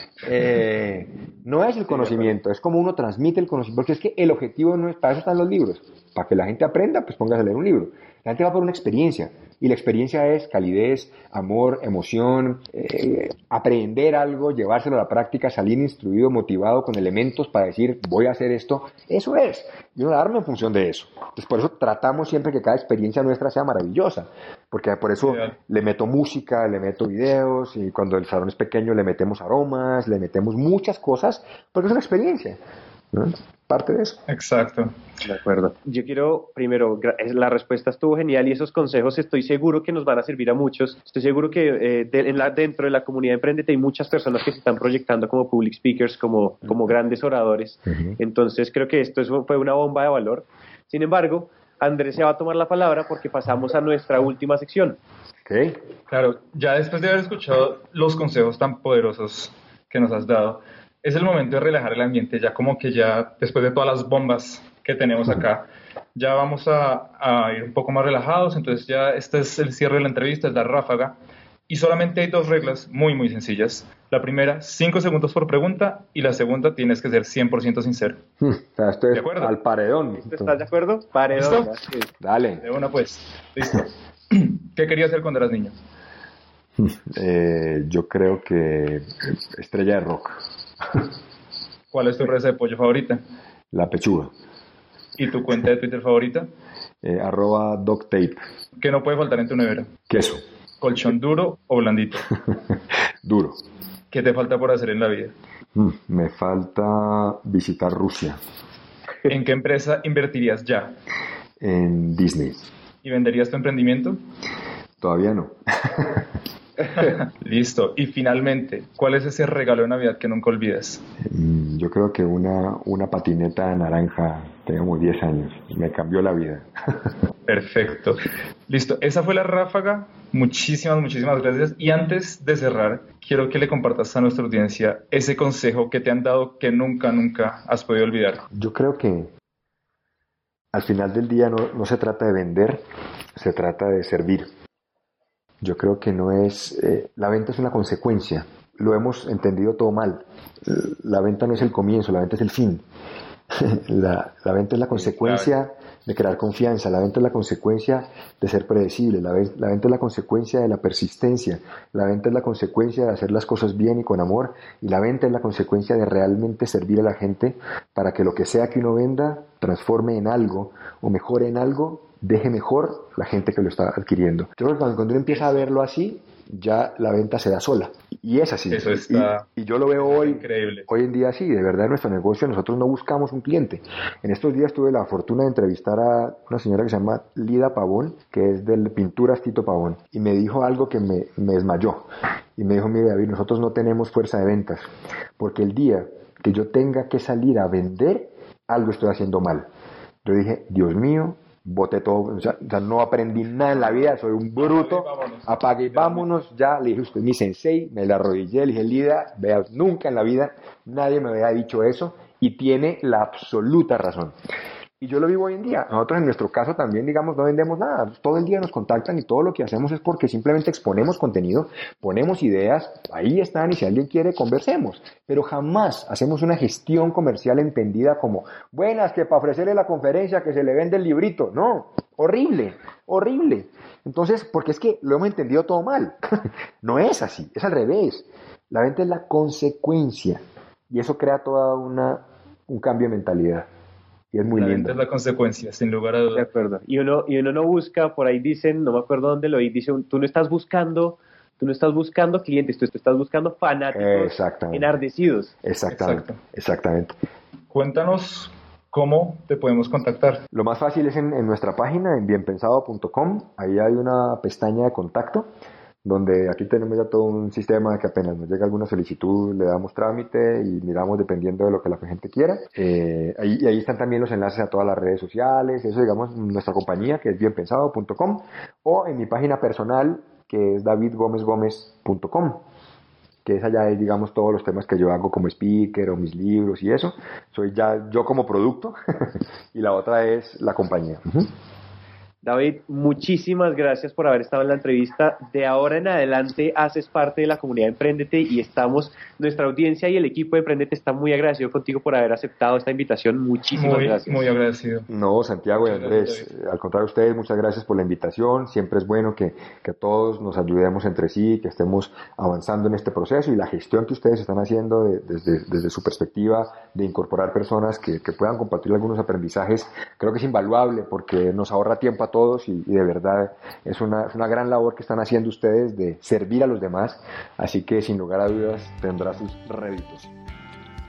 Eh, no es el conocimiento, es como uno transmite el conocimiento, porque es que el objetivo no es, para eso están los libros, para que la gente aprenda, pues póngase a leer un libro. La gente va por una experiencia, y la experiencia es calidez, amor, emoción, eh, aprender algo, llevárselo a la práctica, salir instruido, motivado, con elementos para decir, voy a hacer esto. Eso es. Y uno darme en función de eso. Entonces, por eso tratamos siempre que cada experiencia nuestra sea maravillosa. Porque por eso le meto música, le meto videos, y cuando el salón es pequeño le metemos aromas, le metemos muchas cosas, porque es una experiencia. Parte de eso. Exacto. De acuerdo. Yo quiero, primero, la respuesta estuvo genial y esos consejos estoy seguro que nos van a servir a muchos. Estoy seguro que eh, en la, dentro de la comunidad Emprendete hay muchas personas que se están proyectando como public speakers, como, como grandes oradores. Entonces creo que esto fue una bomba de valor. Sin embargo, Andrés se va a tomar la palabra porque pasamos a nuestra última sección. Okay. Claro, ya después de haber escuchado los consejos tan poderosos que nos has dado, es el momento de relajar el ambiente, ya como que ya después de todas las bombas que tenemos acá, ya vamos a, ir un poco más relajados, entonces ya este es el cierre de la entrevista, es la ráfaga, y solamente hay dos reglas muy, muy sencillas. La primera, cinco segundos por pregunta, y la segunda, tienes que ser 100% sincero. Hmm, esto ¿De acuerdo? al paredón. ¿Estás de acuerdo? Paredón. Dale. De una pues, listo. ¿Qué querías hacer cuando eras niño? Eh, yo creo que estrella de rock. ¿Cuál es tu receta de pollo favorita? La pechuga. ¿Y tu cuenta de Twitter favorita? Eh, arroba doctape. ¿Qué no puede faltar en tu nevera? Queso. ¿Colchón duro o blandito? duro. ¿Qué te falta por hacer en la vida? Mm, me falta visitar Rusia. ¿En qué empresa invertirías ya? En Disney. ¿Y venderías tu emprendimiento? Todavía no. Listo. Y finalmente, ¿cuál es ese regalo de Navidad que nunca olvidas? Mm, yo creo que una, una patineta naranja, tengo 10 años, me cambió la vida. Perfecto. Listo. Esa fue la ráfaga. Muchísimas, muchísimas gracias. Y antes de cerrar, quiero que le compartas a nuestra audiencia ese consejo que te han dado que nunca, nunca has podido olvidar. Yo creo que al final del día no, no se trata de vender, se trata de servir. Yo creo que no es, eh, la venta es una consecuencia, lo hemos entendido todo mal. La venta no es el comienzo, la venta es el fin. la, la, venta es la consecuencia de crear confianza, la venta es la consecuencia de ser predecible, la, la, venta es la consecuencia de la persistencia, la venta es la consecuencia de hacer las cosas bien y con amor, y la venta es la consecuencia de realmente servir a la gente para que lo que sea que uno venda transforme en algo o mejore en algo deje mejor la gente que lo está adquiriendo. Yo creo que cuando, uno empieza a verlo así, ya la venta se da sola. Y es así. Eso está y, yo lo veo hoy, increíble. hoy en día así. De verdad, en nuestro negocio nosotros no buscamos un cliente. En estos días tuve la fortuna de entrevistar a una señora que se llama Lida Pavón, que es del Pinturas Tito Pavón. Y me dijo algo que me, me desmayó. Y me dijo, mire David, nosotros no tenemos fuerza de ventas. Porque el día que yo tenga que salir a vender, algo estoy haciendo mal. Yo dije, Dios mío, boté todo, o sea, no aprendí nada en la vida, soy un bruto, apague y vámonos, ya, le dije, usted mi sensei, me la arrodillé, le dije, Lida, vea, nunca en la vida nadie me había dicho eso y tiene la absoluta razón. Y yo lo vivo hoy en día. Nosotros en nuestro caso también, digamos, no vendemos nada. Todo el día nos contactan y todo lo que hacemos es porque simplemente exponemos contenido, ponemos ideas, ahí están y si alguien quiere, conversemos. Pero jamás hacemos una gestión comercial entendida como, buenas, que para ofrecerle la conferencia que se le vende el librito. No, horrible, horrible. Entonces, porque es que lo hemos entendido todo mal. no es así, es al revés. La venta es la consecuencia y eso crea toda una, un cambio de mentalidad. Y es muy la lindo. es la consecuencia, sin lugar a dudas. De acuerdo. Y uno, y uno no busca, por ahí dicen, no me acuerdo dónde lo dice, tú no estás buscando, tú no estás buscando clientes, tú estás buscando fanáticos enardecidos. Exactamente, exactamente. Cuéntanos ¿Cómo te podemos contactar? Lo más fácil es en, en nuestra página, en bienpensado.com. Ahí hay una pestaña de contacto donde aquí tenemos ya todo un sistema que apenas nos llega alguna solicitud le damos trámite y miramos dependiendo de lo que la gente quiera. Eh, ahí, y ahí están también los enlaces a todas las redes sociales, eso digamos nuestra compañía que es bienpensado.com o en mi página personal que es davidgomezgomez.com que esa ya es, digamos, todos los temas que yo hago como speaker o mis libros y eso. Soy ya yo como producto y la otra es la compañía. David, muchísimas gracias por haber estado en la entrevista. De ahora en adelante haces parte de la comunidad Emprendete y estamos, nuestra audiencia y el equipo de Emprendete está muy agradecido contigo por haber aceptado esta invitación. Muchísimas gracias. Muy agradecido. No, Santiago y Andrés, al contrario ustedes, muchas gracias por la invitación. Siempre es bueno que, que todos nos ayudemos entre sí, que estemos avanzando en este proceso y la gestión que ustedes están haciendo desde, desde, su perspectiva de incorporar personas que, que puedan compartir algunos aprendizajes, creo que es invaluable porque nos ahorra tiempo a todos y, de verdad es una, una, gran labor que están haciendo ustedes de servir a los demás, así que sin lugar a dudas tendrá sus réditos.